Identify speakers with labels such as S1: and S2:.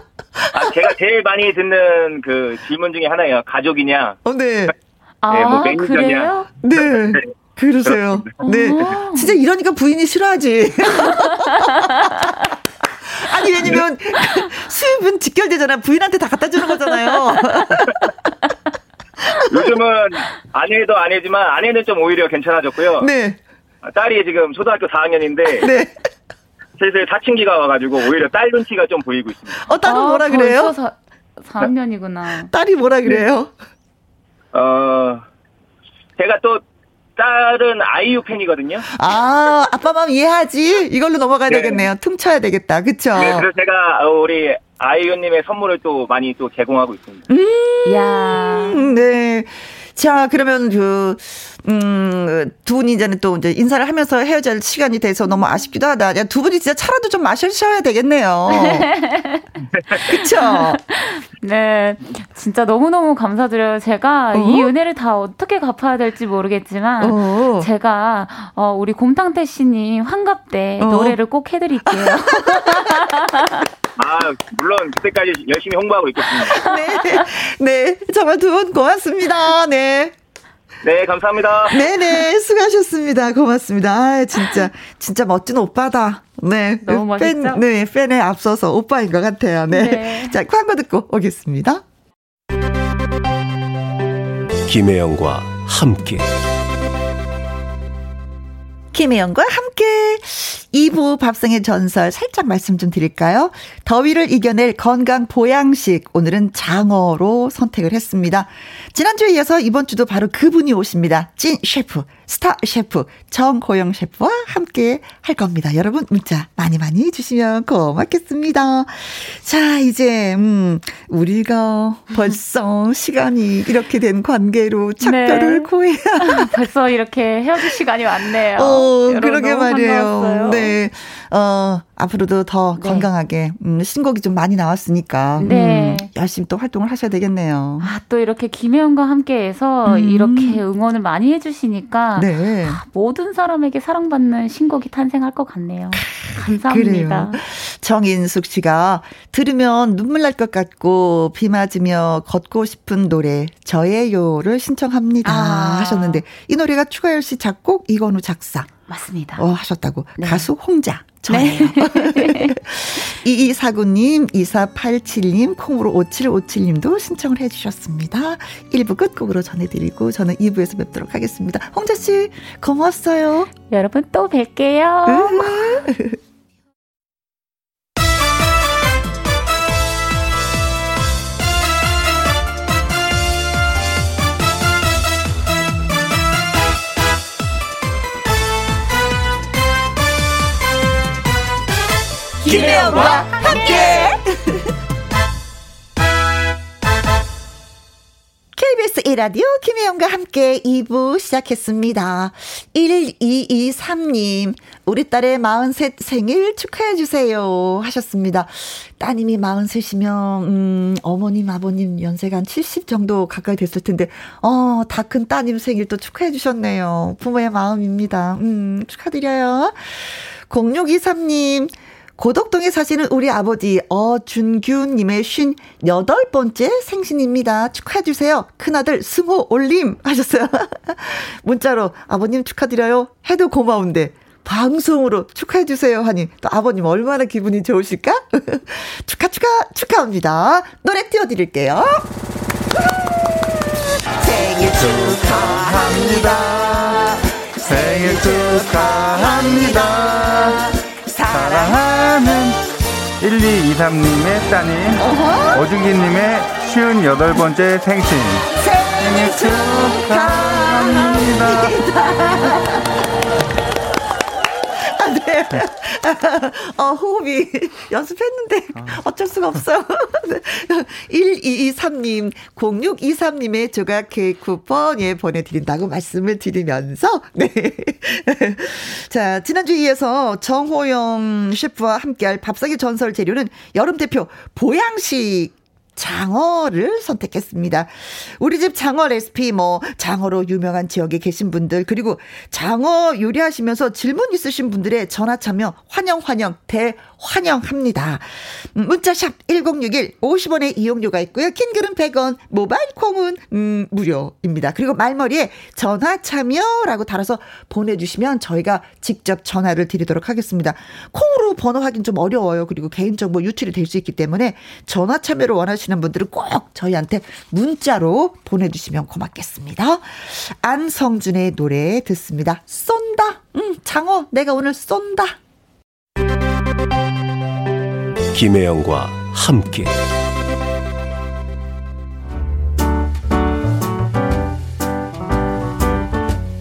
S1: 아, 제가 제일 많이 듣는 그 질문 중에 하나예요. 가족이냐?
S2: 어, 네.
S3: 네, 뭐 아, 매니저냐?
S2: 네. 네. 그러세요. 네. 진짜 이러니까 부인이 싫어하지. 아니 왜냐면 수입은 직결되잖아. 부인한테 다 갖다 주는 거잖아요.
S1: 요즘은 아내도 아내지만 아내는 좀 오히려 괜찮아졌고요. 네. 딸이 지금 초등학교 4학년인데 네. 슬슬 사춘기가 와가지고 오히려 딸 눈치가 좀 보이고 있습니다.
S2: 어 딸은 아, 뭐라 그래요?
S3: 4, 4학년이구나.
S2: 딸이 뭐라 그래요?
S1: 네. 어 제가 또 딸은 아이유 팬이거든요.
S2: 아, 아빠 마음 이해하지? 이걸로 넘어가야 네. 되겠네요. 퉁쳐야 되겠다. 그쵸?
S1: 네, 그래서 제가 우리 아이유님의 선물을 또 많이 또 제공하고 있습니다.
S2: 음, 야. 네. 자, 그러면 그, 음, 두 분이 이제는 또 이제 인사를 하면서 헤어질 시간이 돼서 너무 아쉽기도 하다. 야, 두 분이 진짜 차라도 좀 마셔셔야 되겠네요. 그쵸?
S3: 네. 진짜 너무너무 감사드려요. 제가 어? 이 은혜를 다 어떻게 갚아야 될지 모르겠지만, 어? 제가, 어, 우리 곰탕태 씨님 환갑 때 어? 노래를 꼭 해드릴게요.
S1: 아, 물론 그때까지 열심히 홍보하고 있겠습니다.
S2: 네. 네. 정말 두 분 고맙습니다. 네.
S1: 네, 감사합니다.
S2: 네네, 수고하셨습니다. 고맙습니다. 아, 진짜, 진짜 멋진 오빠다. 네.
S3: 너무 멋있죠?
S2: 팬, 네, 팬에 앞서서 오빠인 것 같아요. 네. 네. 자, 광고 듣고 오겠습니다.
S4: 김혜영과 함께.
S2: 김혜영과 함께 2부 밥상의 전설 살짝 말씀 좀 드릴까요? 더위를 이겨낼 건강 보양식 오늘은 장어로 선택을 했습니다. 지난주에 이어서 이번 주도 바로 그분이 오십니다. 찐 셰프 스타 셰프 정고영 셰프와 함께 할 겁니다. 여러분 문자 많이 많이 주시면 고맙겠습니다. 자 이제 음 우리가 벌써 시간이 이렇게 된 관계로 작별을 네. 고해야
S3: 벌써 이렇게 헤어질 시간이 왔네요.
S2: 어 그러게 말이에요. 네. 어, 앞으로도 더 네. 건강하게, 음, 신곡이 좀 많이 나왔으니까, 네. 음, 열심히 또 활동을 하셔야 되겠네요.
S3: 아, 또 이렇게 김혜영과 함께 해서 음. 이렇게 응원을 많이 해주시니까, 네. 아, 모든 사람에게 사랑받는 신곡이 탄생할 것 같네요. 감사합니다.
S2: 그래요. 정인숙 씨가 들으면 눈물 날 것 같고, 비 맞으며 걷고 싶은 노래, 저예요를 신청합니다. 아. 하셨는데, 이 노래가 추가열 씨 작곡, 이건우 작사.
S3: 맞습니다.
S2: 어, 하셨다고. 네. 가수 홍자. 저예요. 네. 2249님, 2487님, 콩으로 5757님도 신청을 해주셨습니다. 1부 끝곡으로 전해드리고 저는 2부에서 뵙도록 하겠습니다. 홍자씨, 고맙어요.
S3: 여러분 또 뵐게요.
S2: 김혜영과 함께. KBS 1라디오 김혜영과 함께 2부 시작했습니다. 1223님, 우리 딸의 43 생일 축하해주세요. 하셨습니다. 따님이 43이면, 음, 어머님, 아버님 연세가 한 70 정도 가까이 됐을 텐데, 어, 다 큰 따님 생일 또 축하해주셨네요. 부모의 마음입니다. 음, 축하드려요. 0623님, 고덕동에 사시는 우리 아버지 어준규님의 쉰 여덟 번째 생신입니다. 축하해주세요. 큰아들 승호 올림 하셨어요. 문자로 아버님 축하드려요. 해도 고마운데 방송으로 축하해주세요 하니 또 아버님 얼마나 기분이 좋으실까? 축하, 축하, 축하합니다. 노래 띄워드릴게요. 생일 축하합니다.
S5: 생일 축하합니다. 사랑하는 1223님의 따님 어중기님의 58번째 생신. 생일 축하합니다.
S2: 네. 어, 호흡이 연습했는데 어쩔 수가 없어요. 1223님, 0623님의 조각 케이크 쿠폰 예 보내드린다고 말씀을 드리면서 네. 자, 지난주 이어서 정호영 셰프와 함께할 밥상의 전설 재료는 여름 대표 보양식 장어를 선택했습니다. 우리 집 장어 레시피 뭐 장어로 유명한 지역에 계신 분들 그리고 장어 요리하시면서 질문 있으신 분들의 전화 참여 환영 환영 대환영합니다. 음, 문자샵 1061 50원의 이용료가 있고요. 킹글은 100원, 모바일 콩은 음, 무료입니다. 그리고 말머리에 전화 참여라고 달아서 보내 주시면 저희가 직접 전화를 드리도록 하겠습니다. 콩으로 번호 확인 좀 어려워요. 그리고 개인정보 유출이 될 수 있기 때문에 전화 참여를 원하시는 하시는 분들은 꼭 저희한테 문자로 보내주시면 고맙겠습니다. 안성준의 노래 듣습니다. 쏜다. 응, 장어, 내가 오늘 쏜다.
S4: 김혜영과 함께.